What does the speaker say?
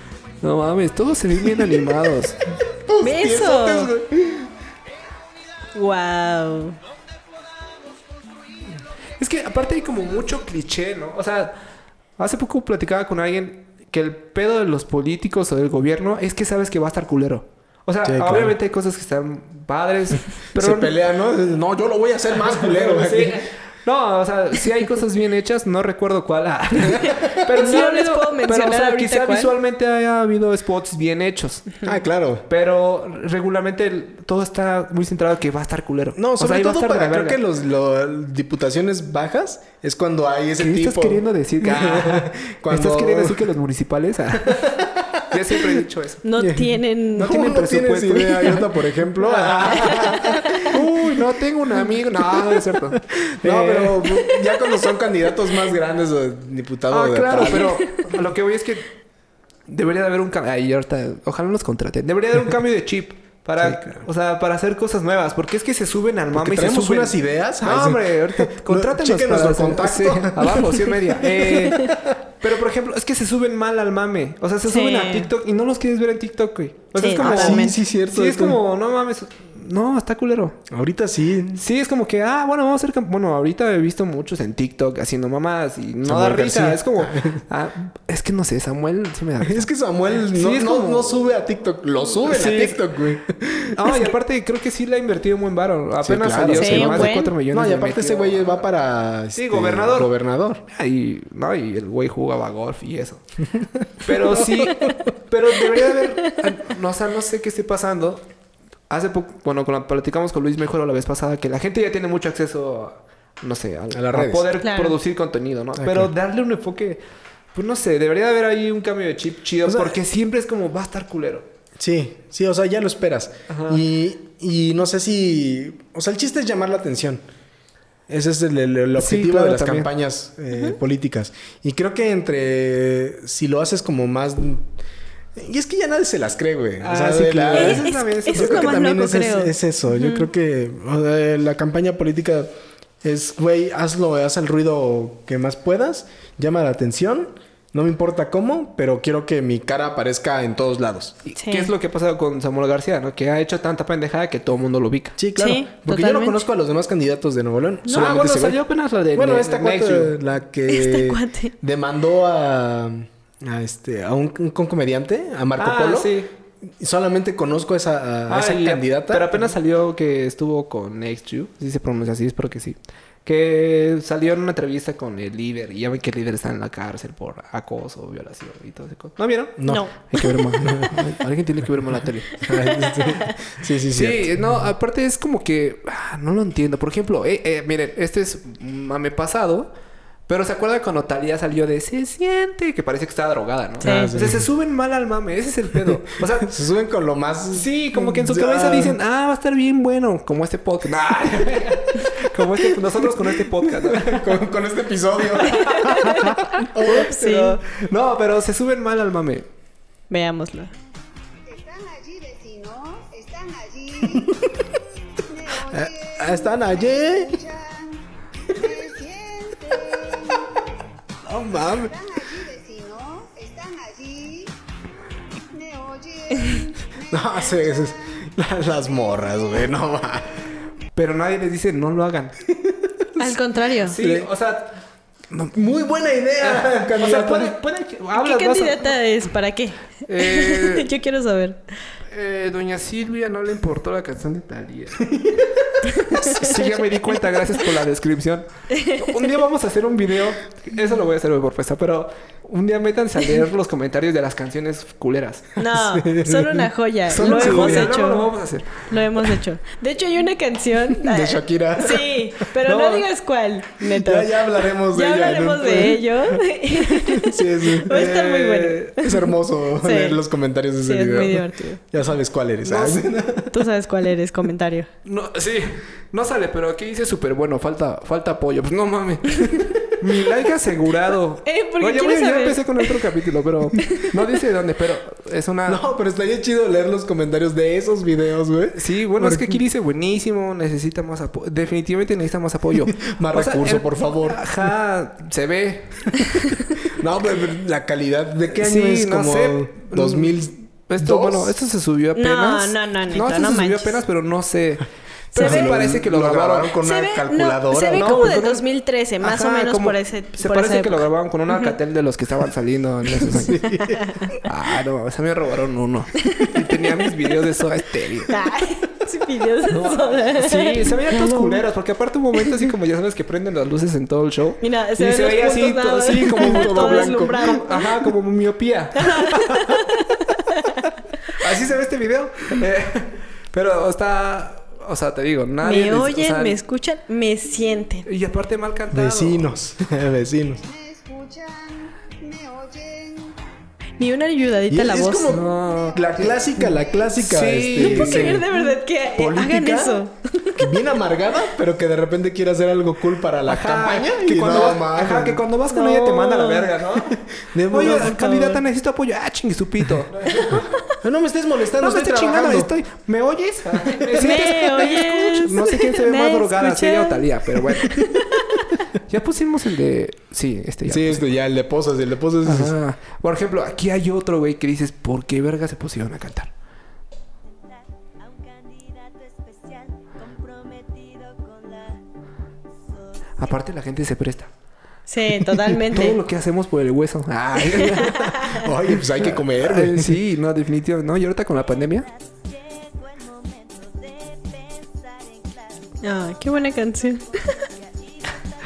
No mames, todos se ven bien animados. Ve Tiesotes, eso. güey. Wow. Es que aparte hay como mucho cliché, ¿no? O sea, hace poco platicaba con alguien que el pedo de los políticos o del gobierno es que sabes que va a estar culero. O sea, Sí, claro. obviamente hay cosas que están padres, pero Se pelean, ¿no? No, yo lo voy a hacer más culero. güey. Sí. No, o sea, sí hay cosas bien hechas, no recuerdo cuál. ah. Pero sí No ha les habido- puedo mencionar pero, o sea, ahorita quizá cuál. visualmente haya habido spots bien hechos, Ah, claro. pero regularmente el- todo está muy centrado que va a estar culero. No, O sea, sobre ahí va a todo estar de para la creo verga. que los, lo- diputaciones bajas es cuando hay ese ¿Qué tipo. estás queriendo decir? Ah, Cuando- ¿Estás queriendo decir que los municipales? Ah. Yo siempre he dicho eso. No tienen. Eh, No No, Eh. tienen no tienes presupuesto. idea, Iota, por ejemplo. Uy, no tengo un amigo. No, es cierto. No, No, pero ya cuando son candidatos más grandes o diputados Ah, de claro, atrás. pero a lo que voy es que debería de haber un cambio. Ay, ahorita, ojalá los contraten. Debería de haber un cambio de chip. Para, o sea, para hacer cosas nuevas. Porque es que se suben al mame Porque y se traemos suben. unas ideas. Ay, No, sí. hombre, ahorita contrátenos chequen para nuestro hacer- contacto. sí, abajo, sí, en media. Eh, pero, por ejemplo, es que se suben mal al mame. O sea, se Sí. suben a TikTok y no los quieres ver en TikTok, güey. O sea, Sí, es como... totalmente. Sí, sí, cierto. Sí, es Esto- como... No mames. no, está culero. Ahorita sí. Sí, es como que, ah, bueno, vamos a hacer... camp- Bueno, ahorita he visto muchos en TikTok haciendo mamás y no da Samuel risa. García. Es como, ah, es que no sé, Samuel sí me da risa. Es que Samuel Sí, no, es no- como- no sube a TikTok. Lo sube Sí. a TikTok, güey. Ah, y aparte creo que sí la ha invertido en buen varo. Apenas claro. salió Sí, con más de buen. 4 millones. No, y le aparte metió. ese güey va para... Sí, este, gobernador. Gobernador. Ah, Y, no, y el güey jugaba golf y eso. Pero sí, pero debería haber, no, o sea, no sé qué esté pasando. Hace poco, bueno, cuando platicamos con Luis Mejoro la vez pasada, que la gente ya tiene mucho acceso, a, no sé, a, A las redes. poder Claro. producir contenido, ¿no? Ah, Pero claro. darle un enfoque, pues no sé, debería haber ahí un cambio de chip chido, O sea, porque siempre es como, va a estar culero. Sí, sí, o sea, ya lo esperas. Ajá. Y, y no sé si... O sea, el chiste es llamar la atención. Ese es el, el- el Sí, objetivo claro, de las también. campañas eh, políticas. Y creo que entre... Si lo haces como más... Y es que ya nadie se las cree, güey. O Ah, sea, sí, de claro. la- Eh, Es- Eso es- es la- eso eso es Yo es creo lo que más también loco, es, es- creo. es eso. Yo creo que o sea, la campaña política es, güey, hazlo, haz el ruido que más puedas, llama la atención, no me importa cómo, pero quiero que mi cara aparezca en todos lados. ¿Y Sí. ¿Qué es lo que ha pasado con Samuel García, no? Que ha hecho tanta pendejada que todo el mundo lo ubica. Sí, claro. Sí, porque yo no totalmente. conozco a los demás candidatos de Nuevo León. No, solamente bueno, este ese güey. salió apenas la de Bueno, Ne- esta Next cuate, You. la que Este cuate. demandó a, a este a un, un comediante, a Marco Ah, Polo. sí. Y Solamente conozco a esa, a Ah, esa y- candidata. Pero apenas salió que estuvo con Next You. Si se pronuncia así, espero que sí. Que salió en una entrevista con el líder. Y ya ven que el líder está en la cárcel por acoso, violación y todo ese cosa. ¿No vieron? No. No. Hay que ver más. Alguien tiene que ver más la tele. sí, sí, sí. Sí, no, aparte es como que ah, no lo entiendo. Por ejemplo, eh, eh, miren, este es un mame pasado, pero se acuerda cuando Talía salió de se siente que parece que está drogada, ¿no? Sí. Ah, O sea, se suben mal al mame, ese es el pedo. O sea, Se suben con lo más. sí, como que en su Ya. cabeza dicen, ah, va a estar bien bueno, como este podcast. Nah. como este, nosotros con este podcast. ¿no? con, con este episodio. Sí. Pero- no, pero se suben mal al mame. Veámoslo. Están allí, vecinos, están allí. Me Ah, oyen, están eh. allí. me escuchan, me sienten. No mames. Están allí, vecinos, están allí. Me oyen. No, se- se- la- las morras, güey, no mames. Pero nadie les dice, no lo hagan. Al contrario. Sí, o sea, Muy buena idea, Ah, o sea candidato. pueden, pueden que- hablas, ¿Qué Ah, vas a- candidata es? ¿Para qué? Eh. Yo quiero saber. Eh, doña Silvia no le importó la canción de Talía. sí, ya me di cuenta, gracias por la descripción. Un día vamos a hacer un video, eso lo voy a hacer por propuesta, pero un día métanse a leer los comentarios de las canciones culeras. No, son una joya. Son lo una hemos joya, hecho. luego lo vamos a hacer. Lo hemos hecho. De hecho, hay una canción. eh, De Shakira. Sí, pero no, No. digas cuál, neta. Ya, ya hablaremos de Ya ella. hablaremos ¿no? de ello. Sí, es, eh, Va a estar muy bueno. es hermoso Sí. leer los comentarios de Sí, ese es video. muy divertido. Ya sabes cuál eres. ¿ah? Tú sabes cuál eres, comentario. No, sí, no sale, pero aquí dice súper bueno, falta, falta apoyo. Pues no mames. Mi like asegurado. Eh, porque No, ya, quiero voy- ya saber. empecé con otro capítulo, pero no dice dónde, pero es una... No, pero estaría chido leer los comentarios de esos videos, güey. Sí, bueno, es que aquí dice buenísimo, necesita más apoyo. Definitivamente necesita más apoyo. Más recurso, el- por favor. Ajá, se ve. No, pero pero la calidad. ¿De qué año Sí, es? no Como sé. 2000. Mm, Esto, bueno, esto se subió apenas. No, no, no, Nito, No, esto no se subió manches. apenas, pero no sé. Pero Se sí ve- parece que lo, grabaron. grabaron con se una ve, no, calculadora. se ve ¿no? como Pues de con un- 2013, más Ajá, o menos como- por ese. Se por parece esa que lo época. grabaron con un alcatel de los que estaban saliendo en esos años. Ah, no, o sea, me robaron uno. Y tenía mis videos de Soda Stereo. Ay, sí, videos de soda. Sí, se veían todos culeros, porque aparte un momento así como ya sabes que prenden las luces en todo el show. Mira, se y ven se los veía así, puntos nada to- más. así como todo, Todo blanco. deslumbrado. Como- ajá, como miopía. así se ve este video. Eh, pero está, o sea, te digo, nadie... Me les- o oyen, sea, me escuchan, me sienten. Y aparte mal cantado. Vecinos, vecinos. Me escuchan, me oyen. Ni una ayudadita a la es voz. como No. la clásica, la clásica. Sí. este, No Puedo sí. creer de verdad que eh, hagan política eso. que bien amargada, pero que de repente quiere hacer algo cool para la Ajá, campaña. que y cuando no, vas, mames. ajá, que cuando vas con No. ella te manda a la verga, ¿no? De Oye, modo, por candidata, favor. necesito apoyo. Ah, chingue su pito. Ah, No me estés molestando, No, me estoy estoy chingando, trabajando. estoy. ¿Me oyes? ¿Me, oyes? escuchas? No sé quién se ve ¿Me más drogada, si escuchas? ella o Talía, pero bueno. ya pusimos el de. Sí, este ya. Sí, esto ya, pues. el de posas, el de posas. es- Ajá. Por ejemplo, aquí hay otro güey que dices, ¿por qué verga se pusieron a cantar? a un candidato especial. Aparte, la gente se presta. Sí, totalmente. Todo lo que hacemos por el hueso. Ay. Oye, pues hay que comer, güey. Ay, sí, no, definitivo. No, y ahorita con la pandemia. Llegó el momento de pensar en claro. Ah, qué buena canción.